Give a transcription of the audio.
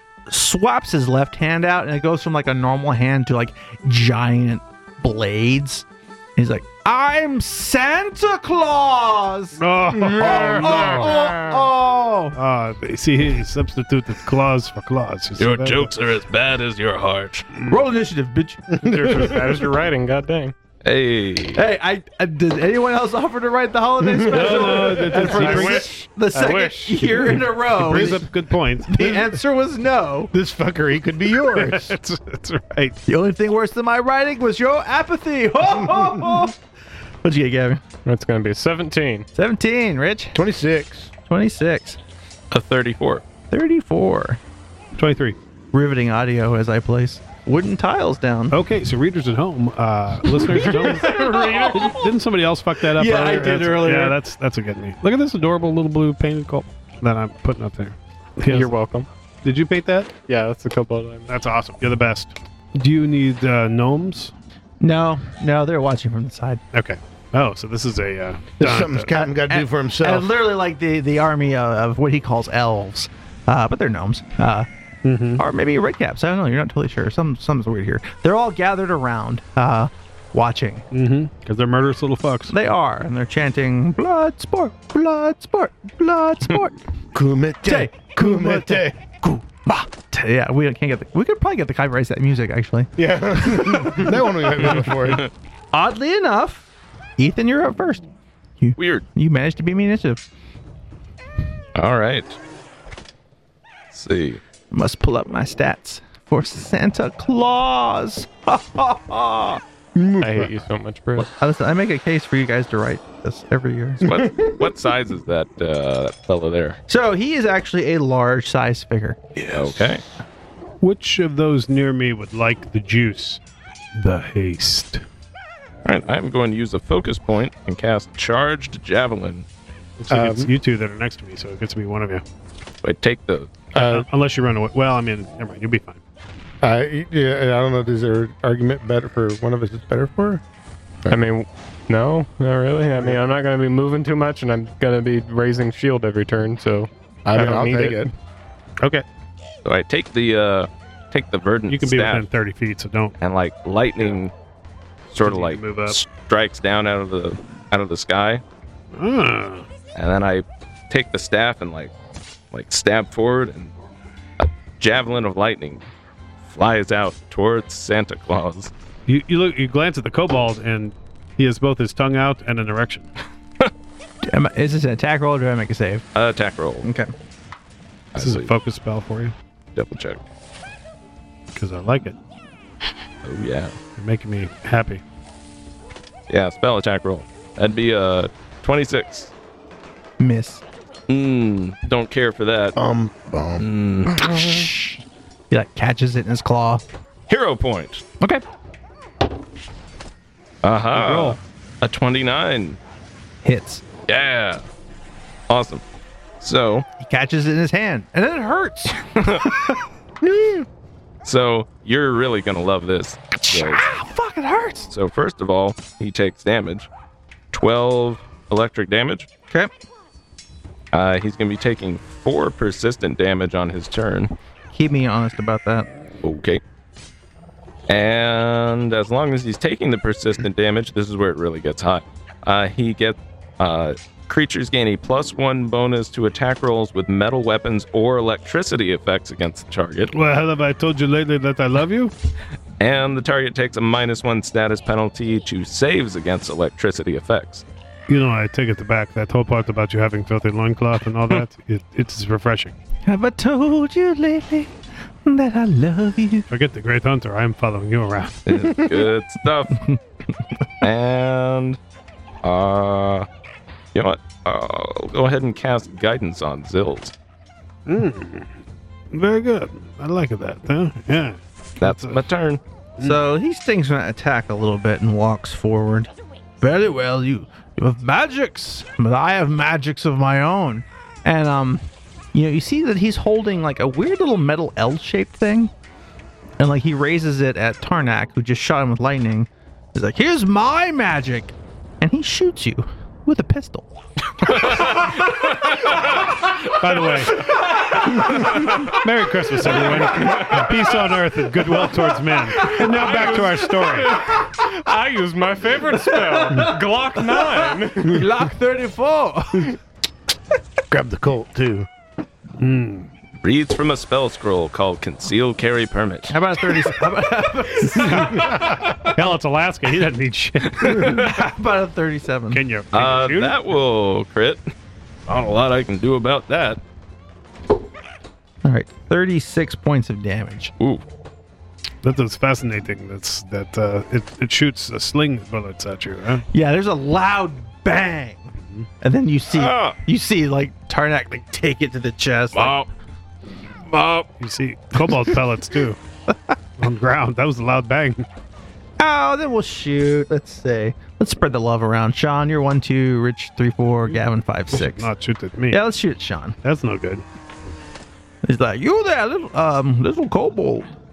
swaps his left hand out, and it goes from like a normal hand to like giant blades. He's like, I'm Santa Claus. Oh, Oh, oh, oh. Ah, they see, he substituted claws for claws. You see Your that? jokes are as bad as your heart. oh. Roll initiative, bitch. You're- that is your writing. God dang. Hey. hey, I, I did anyone else offer to write the holiday special? no, Uh, that- that's- For he the brings- se- the second wish. year in a row. Brings up good points. The answer was no. This fuckery could be yours. that's, that's right. The only thing worse than my writing was your apathy. Ho, ho, ho. What'd you get, Gavin? That's going to be 17. 17, Rich. 26. 26. A 34. 34. 23. Riveting audio as I place wooden tiles down. Okay, so readers at home, uh, listeners at home. didn't, didn't somebody else fuck that up? Yeah, I did That's- earlier. Yeah, that's that's a good me. Look at this adorable little blue painted cult that I'm putting up there. Yes. You're welcome. Did you paint that? Yeah, that's a couple of them. That's awesome. You're the best. Do you need uh, gnomes? No, no, they're watching from the side. Okay. Oh, so this is a uh, There's dun- something Cotton got to do for himself. And literally like the, the army of, of what he calls elves. Uh, but they're gnomes. Uh, Or maybe red caps. I don't know. You're not totally sure. Some, something's weird here. They're all gathered around, uh, watching. Because they're murderous little fucks. They are, and they're chanting blood sport, blood sport, blood sport. Kumite. Kumite. Kumate. Yeah, we can't get the, we could probably get the copyright that music actually. Yeah. that one we haven't before. Oddly enough, Ethan, you're up first. Weird. You managed to beat me in initiative. All right. Let's see. Must pull up my stats for Santa Claus. Ha, ha, ha. I hate you so much, Bruce. Uh, Listen, I make a case for you guys to write this every year. What what size is that uh, that fella there? So he is actually a large size figure. Okay. Which of those near me would like the juice? The haste. All right. I'm going to use a focus point and cast charged javelin. Looks like it's you two that are next to me, so it gets to be one of you. So I take the. Unless you run away. Well, I mean, never mind. You'll be fine. Uh, yeah, I don't know. Is there an argument better for one of us? It's better for. I mean, no, not really. I mean, I'm not going to be moving too much, and I'm going to be raising shield every turn, so I, don't need it. Okay. So I take the uh, take the verdant You can be staff within 30 feet, so don't. and like lightning, You sort of can like move up. strikes down out of the out of the sky, Ah, and then I take the staff and like like stab forward, and a javelin of lightning flies out towards Santa Claus. You, you look. You glance at the kobold, and he has both his tongue out and an erection. Am I- is this an attack roll or do I make a save? Uh, Attack roll. Okay. This is a focus spell for you Double check. because I like it. Oh yeah. You're making me happy. Yeah. Spell attack roll. That'd be uh 26. Miss. Mmm. Don't care for that. Um, um, He like catches it in his claw. Hero point. Okay. Aha. roll. A 29. Hits. Yeah. Awesome. So He catches it in his hand. And then it hurts. so you're really gonna love this. Yes. ah, fuck, it hurts. So first of all, he takes damage. 12 electric damage. Okay. Uh, he's going to be taking four persistent damage on his turn. Keep me honest about that. Okay. And as long as he's taking the persistent damage, this is where it really gets hot. Uh, he gets uh, creatures gain a plus one bonus to attack rolls with metal weapons or electricity effects against the target, Well, hell, have I told you lately that I love you? and the target takes a minus one status penalty to saves against electricity effects. You know, I take it to back. That whole part about you having filthy loincloth and all that, it, it's refreshing. Have I told you lately that I love you? Forget the great hunter. I'm following you around. It is good stuff. and uh you know what? I'll go ahead and cast guidance on Zills. Very good. I like that. Huh? Yeah. That's my turn. So he stings an attack a little bit and walks forward. Very well, you you have magics, but I have magics of my own. And um, you know, you see that he's holding like a weird little metal L-shaped thing, and like he raises it at Tarnak, who just shot him with lightning. He's like, "Here's my magic," and he shoots you with a pistol. By the way, Merry Christmas, everyone. Peace on earth and goodwill towards men. And now back to our story. I used my favorite spell, Glock 9. Glock 34. grab the Colt too. Reads from a spell scroll called Conceal Carry Permit. How about a 30? How about, Hell, it's Alaska. He doesn't need shit. how about a 37? Can you? Can Uh, you shoot? that will crit. Not a lot I can do about that. All right, 36 points of damage. Ooh. That is fascinating. That's that uh, it, it shoots a sling bullets at you. Huh? Yeah, there's a loud bang, and then you see Ah. you see like Tarnak like take it to the chest. like- Oh. Bop. Bop. You see cobalt pellets too on ground. That was a loud bang. oh, then we'll shoot. Let's see. Let's spread the love around. Sean, you're one two. Rich three four. Gavin five six. Not shoot at me. Yeah, let's shoot Sean. That's no good. He's like, you there, little um little kobold.